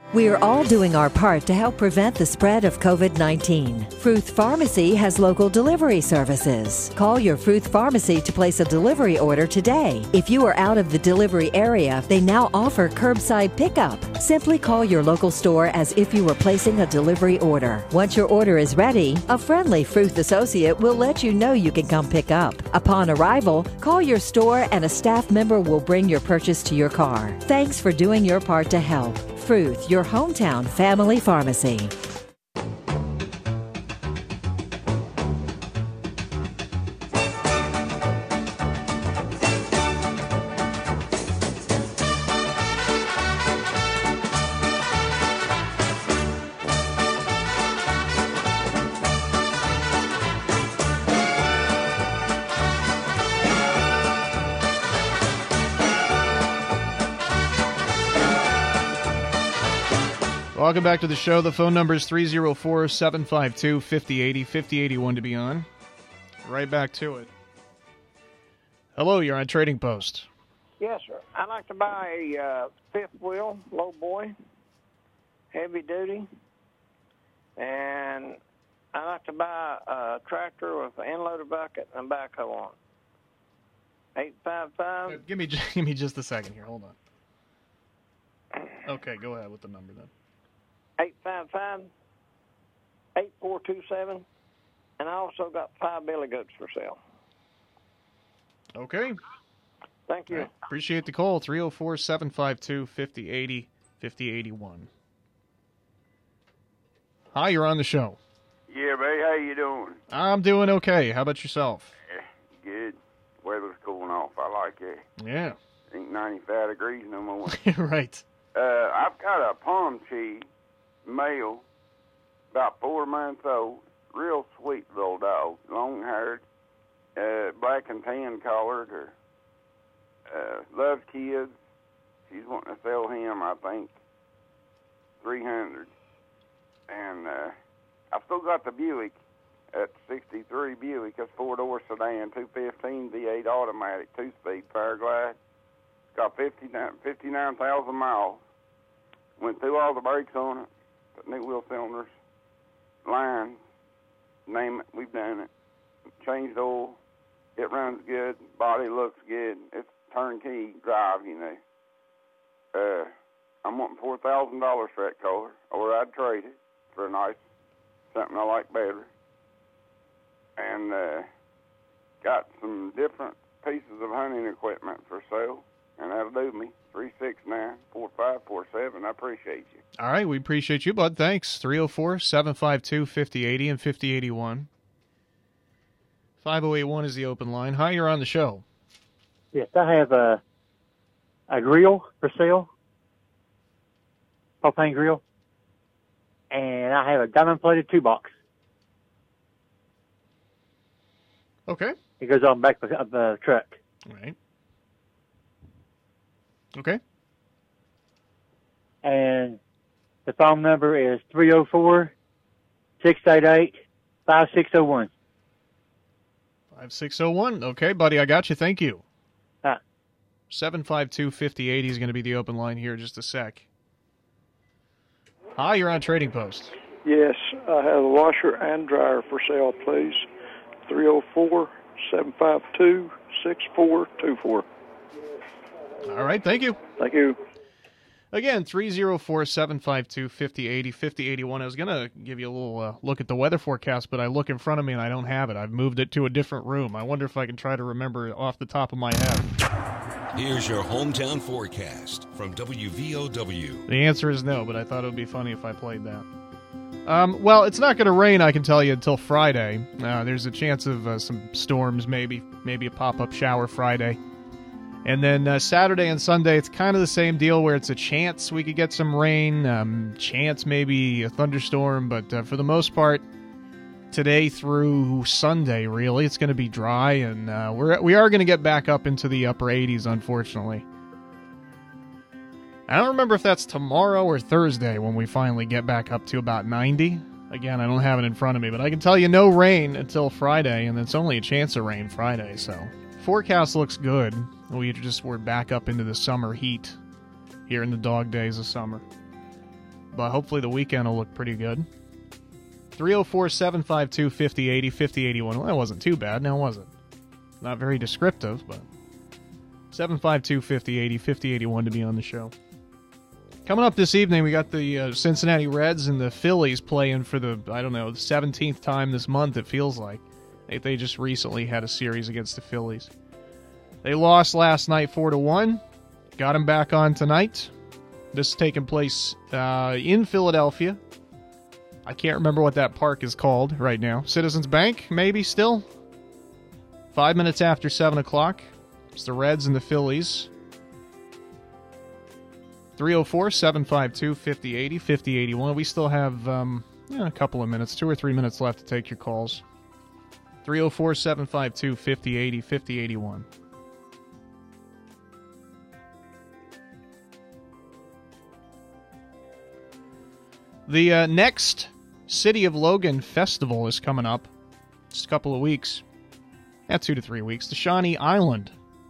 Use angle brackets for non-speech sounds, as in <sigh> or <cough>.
We are all doing our part to help prevent the spread of COVID 19. Fruth Pharmacy has local delivery services. Call your Fruth Pharmacy to place a delivery order today. If you are out of the delivery area, they now offer curbside pickup. Simply call your local store as if you were placing a delivery order. Once your order is ready, a friendly Fruth associate will let you know you can come pick up. Upon arrival, call your store and a staff member will bring your purchase to your car. Thanks for doing your part to help. Fruth, your hometown family pharmacy. Welcome back to the show. The phone number is 304 752 5080 5081 to be on. Right back to it. Hello, you're on Trading Post. Yes, sir. I'd like to buy a uh, fifth wheel, low boy, heavy duty, and I'd like to buy a tractor with an end loader bucket and a backhoe on. Eight five five. Give me, <laughs> give me just a second here. Hold on. Okay, go ahead with the number then. Eight five five. Eight four two seven. And I also got five billy goats for sale. Okay. Thank you. Appreciate the call. 304 752 5080 5081. Hi, you're on the show. Yeah, buddy, how you doing? I'm doing okay. How about yourself? Good. Weather's cooling off. I like it. Yeah. Ain't 95 degrees no more. <laughs> right. Uh, I've got a Pomchi male, about four months old, real sweet little dog, long haired, uh, black and tan collared, or uh, loves kids. She's wanting to sell him, I think, three hundred. And uh, I've still got the Buick at 63 Buick. That's four door sedan, 215 V8 automatic, two speed power glide. Got 59 59,000 miles. Went through all the brakes on it, new wheel cylinders, lines, name it, we've done it. changed oil. It runs good. Body looks good. It's turnkey drive, you know. Uh, I'm wanting four thousand dollars for that car, or I'd trade it for a nice something I like better. And uh, got some different pieces of hunting equipment for sale, and that'll do me. Three six nine four five four seven. I appreciate you. All right, we appreciate you, bud. Thanks. 304 752 5080 and 5081. 5081 is the open line. Hi, you're on the show. Yes, I have a a grill for sale, propane grill, and I have a diamond plated two box. Okay. It goes on back of the truck. Right. Okay. And the phone number is 304 688 5601. 5601. Okay, buddy, I got you. Thank you. Ah. 752 5080 is going to be the open line here in just a sec. Hi, you're on Trading Post. Yes, I have a washer and dryer for sale, please. 304 752 6424. All right, thank you. Thank you. Again, 304 752 5080 5081. I was going to give you a little uh, look at the weather forecast, but I look in front of me and I don't have it. I've moved it to a different room. I wonder if I can try to remember it off the top of my head. Here's your hometown forecast from WVOW. The answer is no, but I thought it would be funny if I played that. Um, well, it's not going to rain, I can tell you, until Friday. Uh, there's a chance of uh, some storms, maybe, maybe a pop up shower Friday. And then uh, Saturday and Sunday, it's kind of the same deal where it's a chance we could get some rain, um, chance maybe a thunderstorm, but uh, for the most part, today through Sunday, really, it's going to be dry, and uh, we're we are going to get back up into the upper 80s, unfortunately. I don't remember if that's tomorrow or Thursday when we finally get back up to about 90. Again, I don't have it in front of me, but I can tell you no rain until Friday, and it's only a chance of rain Friday, so forecast looks good. We just we're back up into the summer heat here in the dog days of summer. But hopefully the weekend will look pretty good. 304 752 5080 5081. Well, that wasn't too bad, now was it? Not very descriptive, but 752 5080 5081 to be on the show. Coming up this evening, we got the uh, Cincinnati Reds and the Phillies playing for the, I don't know, the 17th time this month, it feels like. They just recently had a series against the Phillies. They lost last night 4 to 1. Got them back on tonight. This is taking place uh, in Philadelphia. I can't remember what that park is called right now. Citizens Bank, maybe still? Five minutes after 7 o'clock. It's the Reds and the Phillies. 304 752 5080 5081. We still have um, yeah, a couple of minutes, two or three minutes left to take your calls. 304 752 5080 5081. The uh, next City of Logan Festival is coming up. Just a couple of weeks. Yeah, two to three weeks. The Shawnee Island